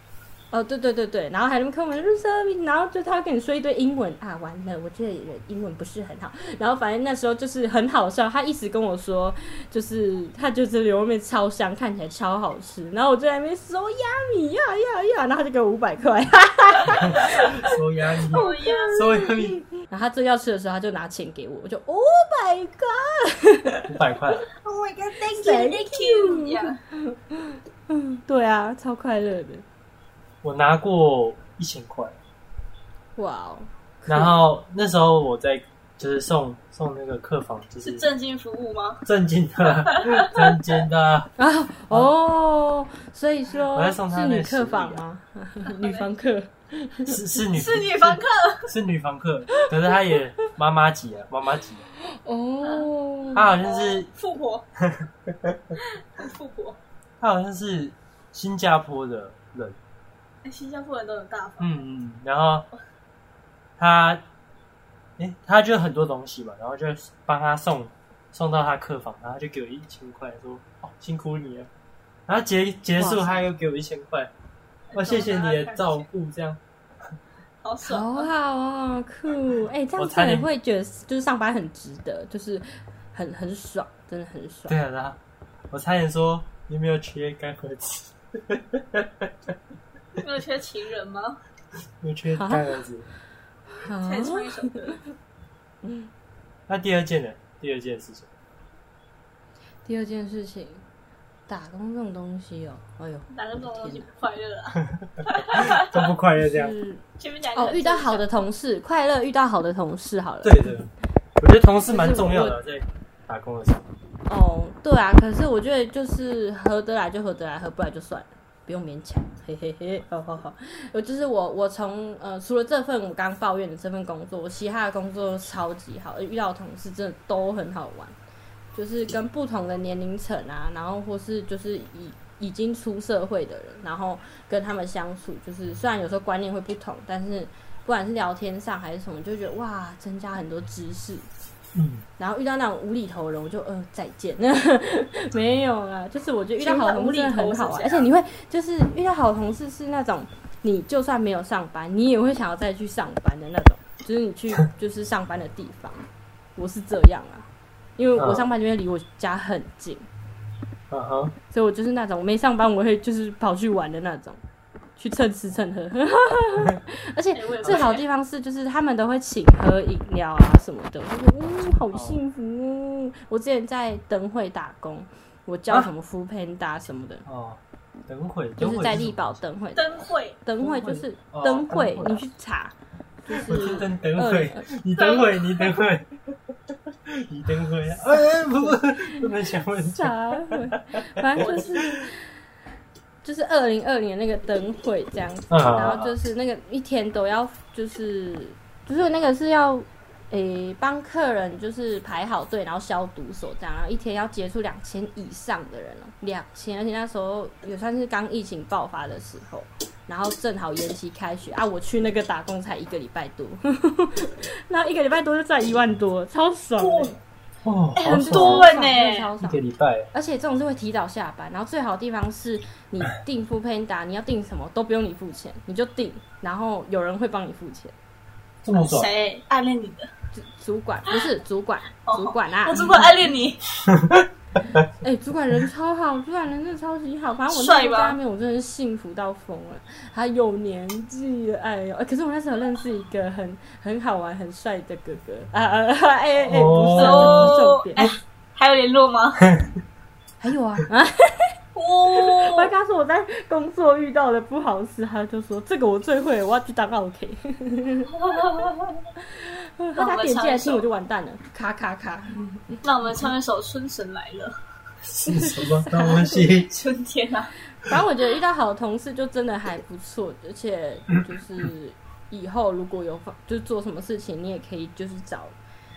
哦，对对对对，然后还能跟我们就是，然后就他会跟你说一堆英文啊，完了，我这个人英文不是很好。然后反正那时候就是很好笑，他一直跟我说，就是他就这里外面超香，看起来超好吃。然后我就在那边说呀米呀呀呀，然后他就给我五百块。收押你，嗯不一样。Oh, 收押你然后他最要吃的时候，他就拿钱给我，我就 Oh my god，五百块， Oh my god, thank you, thank you. 嗯，对啊，超快乐的，我拿过一千块。哇哦，然后那时候我在就是送送那个客房，就是是正经服务吗？正经的 正经的，啊哦，所以我说在送他是那女个啊客房行李吗？ 女房客。是是女是女房客，是女房客，可是她也妈妈级啊，妈妈级啊，哦，她好像是 富婆，富婆。她好像是新加坡的人，哎新加坡人都很大方，嗯嗯，然后她，诶、她就很多东西嘛，然后就帮她送送到她客房，然后她就给我一千块，说哦辛苦你了，然后结结束哇塞她又给我一千块，哦谢谢你的照顾，这样。好好爽啊。好哦，酷！哎、这我样差子你点会觉得就是上班很值得，就是很很爽，真的很爽。对啊，然后我差点说你有没有缺干儿子？没有缺情人吗？有缺干儿子？好才出一首歌，那第二件呢？第二件事情，第二件事情，打工这种东西哦，哎呦，打工这种东西天不快乐 啊。都不快乐这样。是前面讲哦，遇到好的，同事，快乐遇到好的同事好了。对的，我觉得同事蛮重要的，在打工的时候。哦，对啊，可是我觉得就是合得来就合得来，合不来就算了，不用勉强。嘿嘿嘿，好好好。我就是我，我从呃除了这份我刚抱怨的这份工作，我其他的工作都超级好，遇到的同事真的都很好玩，就是跟不同的年龄层啊，然后或是就是已已经出社会的人，然后跟他们相处，就是虽然有时候观念会不同，但是不管是聊天上还是什么，就觉得哇，增加很多知识。嗯，然后遇到那种无厘头的人，我就呃再见。 没有啦，就是我觉得遇到好的同事真的很请问好玩，无厘头是谁啊而且你会就是遇到好的同事是那种你就算没有上班，你也会想要再去上班的那种，就是 你去就是上班的地方，我是这样啊，因为我嗯上班就会离我家很近，啊嗯哈，所以我就是那种没上班我会就是跑去玩的那种，去蹭吃 蹭喝。而且哎我也最会好的地方是，就是他们都会请喝饮料啊什么的，我就觉得嗯，好幸福哦。我之前在灯会打工，我叫啊什么 f o o Panda 什么的，哦，等会，等就会是在力宝灯会，灯会灯会就是哦灯会灯，会你去查，就我是是嗯呃等等 会，你等会，你等会，你等 会， 哎，不不，不能想问题。啊啥会，反正就是就是二零二零的那个灯会这样子，嗯然后就是那个一天都要就是就是那个是要。诶，帮客人就是排好队，然后消毒手这样，然后一天要接触两千以上的人了，哦两千，而且那时候也算是刚疫情爆发的时候，然后正好延期开学啊，我去那个打工才一个礼拜多，然后一个礼拜多就赚一万多，超爽的、哦，哎好很爽多超欸爽真的超一爽个礼拜，而且这种是会提早下班，然后最好的地方是你订 f o o Panda，你 要订什么都不用你付钱，你就订，然后有人会帮你付钱。这么爽，谁暗恋你的？主主 管不是主管，哦主管啊我，主管暗恋你，哎、主管人超好，主管人真的超级好，反正我那时帅候吧在那边我真的是幸福到疯了。他有年纪了，哎呦，哎可是我那时候认识一个很很好玩、很帅的哥哥啊啊，啊哎哎哎，不是、哦啊，这不是重点，哎，还有联络吗？还有啊 啊。哦我还跟他说我在工作遇到的不好事，他就说这个我最会，我要去当 OK。那他点进来嗯听我就完蛋了，咔咔咔。 那我们唱一首《春神来了是什么东 西》，？春天啊，反正我觉得遇到好的同事就真的还不错，而且就是以后如果有发就是做什么事情，你也可以就是找